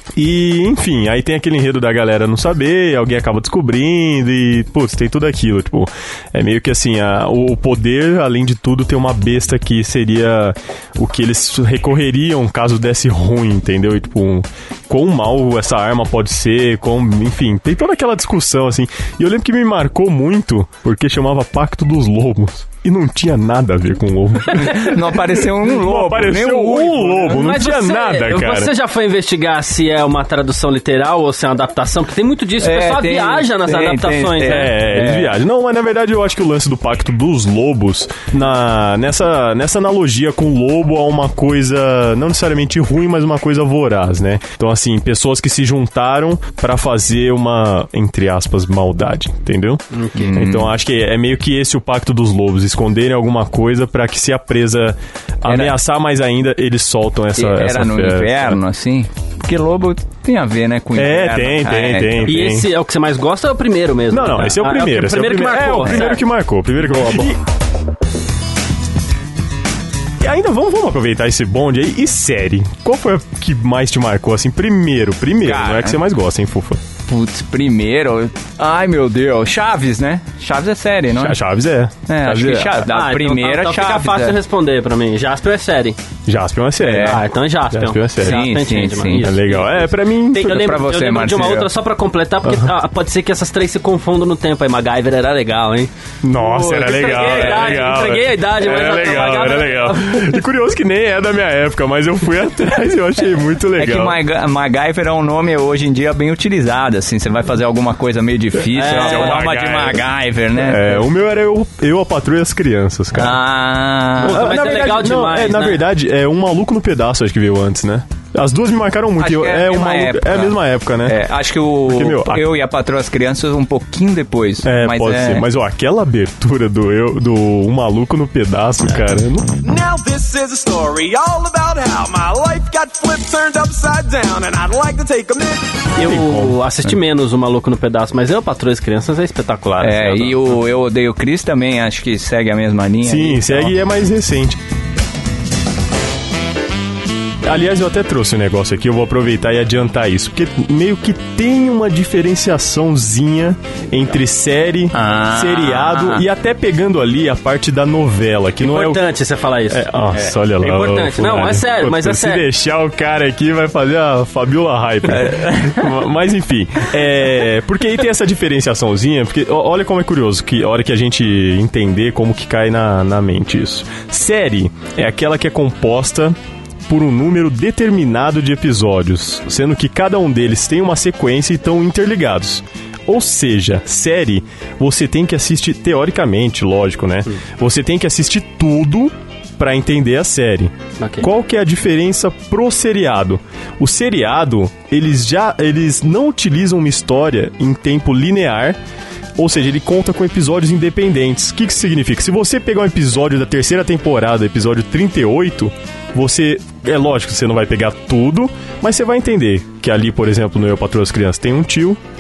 E, enfim, aí tem aquele enredo da galera não saber, alguém acaba descobrindo e, putz, tem tudo aquilo. Tipo, é meio que assim, a- o poder, além de tudo, tem uma besta que seria o que eles recorreriam caso desse ruim, entendeu? E, tipo, um, quão mal essa arma pode ser, quão, enfim, tem toda aquela discussão, assim. E eu lembro que me marcou muito porque chamava Pacto dos Lobos. E não tinha nada a ver com lobo. Não apareceu um lobo. não nem apareceu o um único, né? lobo, não Mas tinha você- nada, cara. Você já foi investigar se é uma tradução literal ou se é uma adaptação? Porque tem muito disso, o É, pessoal tem, viaja nas tem, adaptações, tem, né? É, eles viajam. Não, mas na verdade eu acho que o lance do pacto dos lobos, na, nessa, nessa analogia com o lobo, é uma coisa não necessariamente ruim, mas uma coisa voraz, né? Então, assim, pessoas que se juntaram pra fazer uma, entre aspas, maldade, entendeu? Então acho que é meio que esse o pacto dos lobos, esconderem alguma coisa pra que se a presa ameaçar mais ainda, eles soltam essa. Era essa no fera. inverno, assim? Porque lobo tem a ver, né, com É, inverno. tem, Ah, tem, é, tem, E tem. esse é o que você mais gosta ou é o primeiro mesmo? Não, não, Tá. esse é o Ah, primeiro. o esse primeiro que prime- marcou. É, o primeiro certo. que marcou. O primeiro que marcou. E- E ainda vamos, vamos aproveitar esse bonde aí. E série? Qual foi a que mais te marcou, assim? Primeiro, primeiro. Cara. Não é que você mais gosta, hein, Fufa? Putz, primeiro. Ai, meu Deus. Chaves, né? Chaves é série, não é? A Chaves é. É, acho que é. Chaves. Ah, Da então primeira tá, então Chaves. fica fácil né? é. responder pra mim. Jasper é série. Jaspion é série. É. né? Ah, então é Jasper. Jaspion é série. Sim, Jasper sim, entende, sim. mano. Isso. É legal. É, pra mim... Tem- eu lembro, pra você, eu lembro de uma Marcelo. outra só pra completar, porque ah, pode ser que essas três se confundam no tempo aí. MacGyver era legal, hein? Nossa, era Entreguei legal. a Era idade, legal. entreguei a idade, mas Era a- legal, a- era legal. E curioso que nem é da minha época, mas eu fui atrás e eu achei muito É que legal. Maga- MacGyver é um nome hoje em dia bem utilizado, assim. Você vai fazer alguma coisa meio difícil, É, é, é o uma alma de MacGyver. MacGyver, né? É, o meu era eu, eu a patrulha e as crianças, cara. Ah, Mas é legal não, demais, é, Na né? verdade, é um maluco no pedaço, acho que veio antes, né? As duas me marcaram muito. Acho Eu- que é a é, mesma uma, época. é a mesma época, né? É, acho que o Porque, meu, a- eu e a patroa as crianças um pouquinho depois. É, mas pode é... ser. Mas ó, aquela abertura do eu, do Um Maluco no É. Pedaço, cara. eu não- Now this is a story all about how my life got flipped, turned upside down, and I'd like to take a minute. Eu assisti menos o Maluco no Pedaço, mas eu, Patrões Crianças, é espetacular. É, assim, e eu adoro. o Eu Odeio Chris também, acho que segue a mesma linha. tá, Sim, ali, segue e é mais recente. Aliás, eu até trouxe um negócio aqui, eu vou aproveitar e adiantar isso, porque meio que tem uma diferenciaçãozinha entre série, Ah. seriado e até pegando ali a parte da novela, que não é o Importante você falar isso. É, nossa, olha lá. É importante. ô, Não, Fulano. mas sério, mas é Se sério. deixar o cara aqui, vai fazer a Fabiola Hype. mas enfim, é, porque aí tem essa diferenciaçãozinha, porque ó, olha como é curioso, que a hora que a gente entender como que cai na, na mente isso. Série é aquela que é composta por um número determinado de episódios, sendo que cada um deles tem uma sequência e estão interligados. Ou seja, série, você tem que assistir, teoricamente, lógico, né? Você tem que assistir tudo pra entender a série. Ok. Qual que é a diferença pro seriado? O seriado, eles já eles não utilizam uma história em tempo linear, ou seja, ele conta com episódios independentes. O que, que isso significa? Se você pegar um episódio da terceira temporada, episódio 38, você. É lógico, você não vai pegar tudo, mas você vai entender que ali, por exemplo, no Eu Patroa as Crianças tem um tio,